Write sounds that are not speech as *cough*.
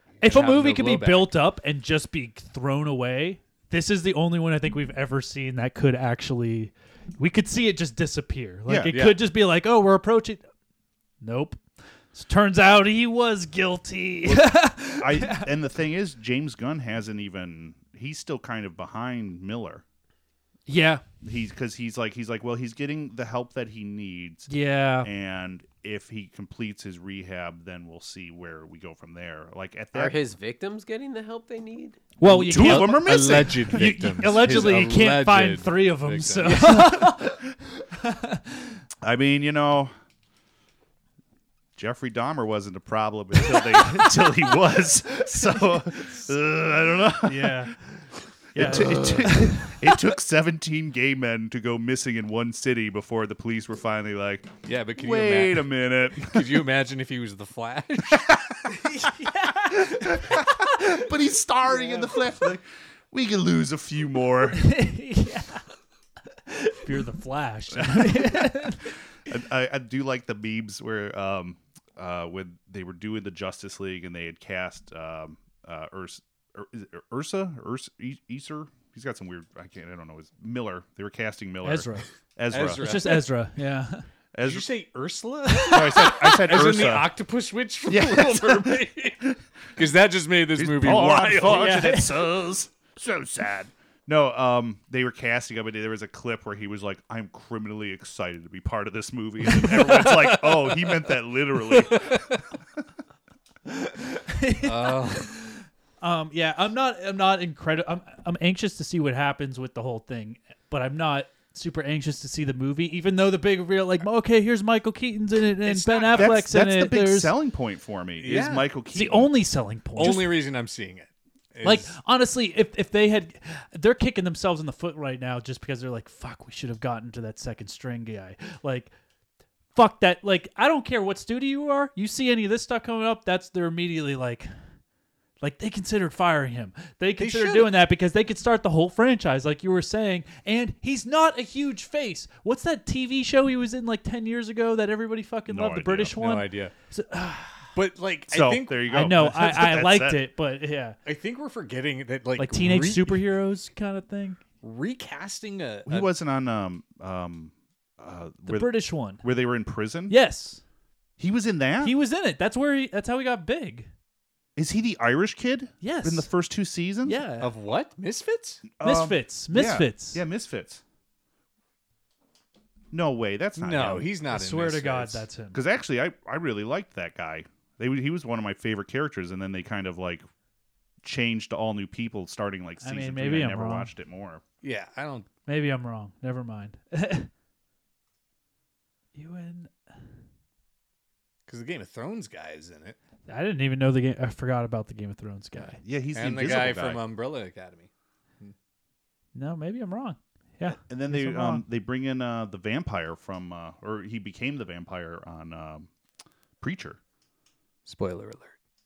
If a Have no movie could be blowback. built up and just be thrown away, this is the only one I think we've ever seen that could actually. We could see it just disappear. Like Yeah, it yeah. could just be like, oh, we're approaching. Nope. So turns out he was guilty. I and the thing is, James Gunn hasn't even. He's still kind of behind Miller. *laughs* yeah. He's because he's like he's like well he's getting the help that he needs, Yeah. and if he completes his rehab, then we'll see where we go from there. Like at Are that, his victims getting the help they need? Well, you two can't. of them are missing. *laughs* alleged you- you- victims. allegedly, His you can't find alleged three of them. victims. So *laughs* I mean, you know, Jeffrey Dahmer wasn't a problem until *laughs* they until he was. So uh, I don't know. yeah. It, t- it, t- it took 17 gay men to go missing in one city before the police were finally like, Yeah, but can wait you a imagine? minute. *laughs* Could you imagine if he was the Flash? but he's starring in the flesh. Like, we could lose a few more. yeah. fear the Flash. I, I do like the memes where um, uh, when they were doing the Justice League and they had cast um, uh, Urs, Ur, is it Ursa, Urs, E, Easer. He's got some weird. I can't. I don't know. His Miller. They were casting Miller. Ezra. Ezra. Ezra. it's just Ezra. Yeah. Did you Ezra. say Ursula? *laughs* No, I said, I said As Ursa. in the octopus witch from Yeah. Little *laughs* Mermaid? Because that just made this movie wild. *laughs* it sucks. So sad. No, um, they were casting him, and there was a clip where he was like, "I'm criminally excited to be part of this movie," and then *laughs* everyone's like, "Oh, he meant that literally." Um, yeah, I'm not. I'm not incredible. I'm. I'm anxious to see what happens with the whole thing, but I'm not super anxious to see the movie. Even though the big reveal, like, okay, here's Michael Keaton's in it and *laughs* Ben That's, Affleck's in that's it. the big There's selling point for me. Is Yeah. Michael it's Keaton the only selling point. *laughs* Only reason I'm seeing it. is- like honestly, if if they had, they're kicking themselves in the foot right now just because they're like, fuck, we should have gotten to that second string guy. Like, fuck that. Like, I don't care what studio you are. You see any of this stuff coming up, that's they're immediately like. Like they considered firing him. They considered should. doing that because they could start the whole franchise, like you were saying. And he's not a huge face. What's that TV show he was in like ten years ago that everybody fucking No loved? The idea. British no one. idea. but like, So I think there you go. I know. That's- I, I that's liked it, but yeah, I think we're forgetting that like like teenage re- superheroes kind of thing. recasting a, He a- wasn't on um um uh, The where, British one. where they were in prison. Yes. he was in that. He was in it. That's where he that's how he got big. Is he the Irish kid? Yes. In the first two seasons. Yeah. of what Misfits. Um, Misfits. yeah. Misfits. Yeah, misfits. No way. That's not No, him. he's not. I in swear to God Misfits. that's him. because actually I, I really liked that guy they he was one of my favorite characters and then they kind of like changed to all new people starting like I season mean, three maybe and I I'm never wrong. watched it more yeah. I don't. Maybe I'm wrong. Never mind. *laughs* Ewan Because the Game of Thrones guy is in it, I didn't even know the game I forgot about the Game of Thrones guy. yeah he's and the, the invisible guy, from um, Umbrella Academy. No, maybe I'm wrong. Yeah. and then guess they I'm um wrong. they bring in uh the vampire from uh or he became the vampire on um preacher Spoiler alert.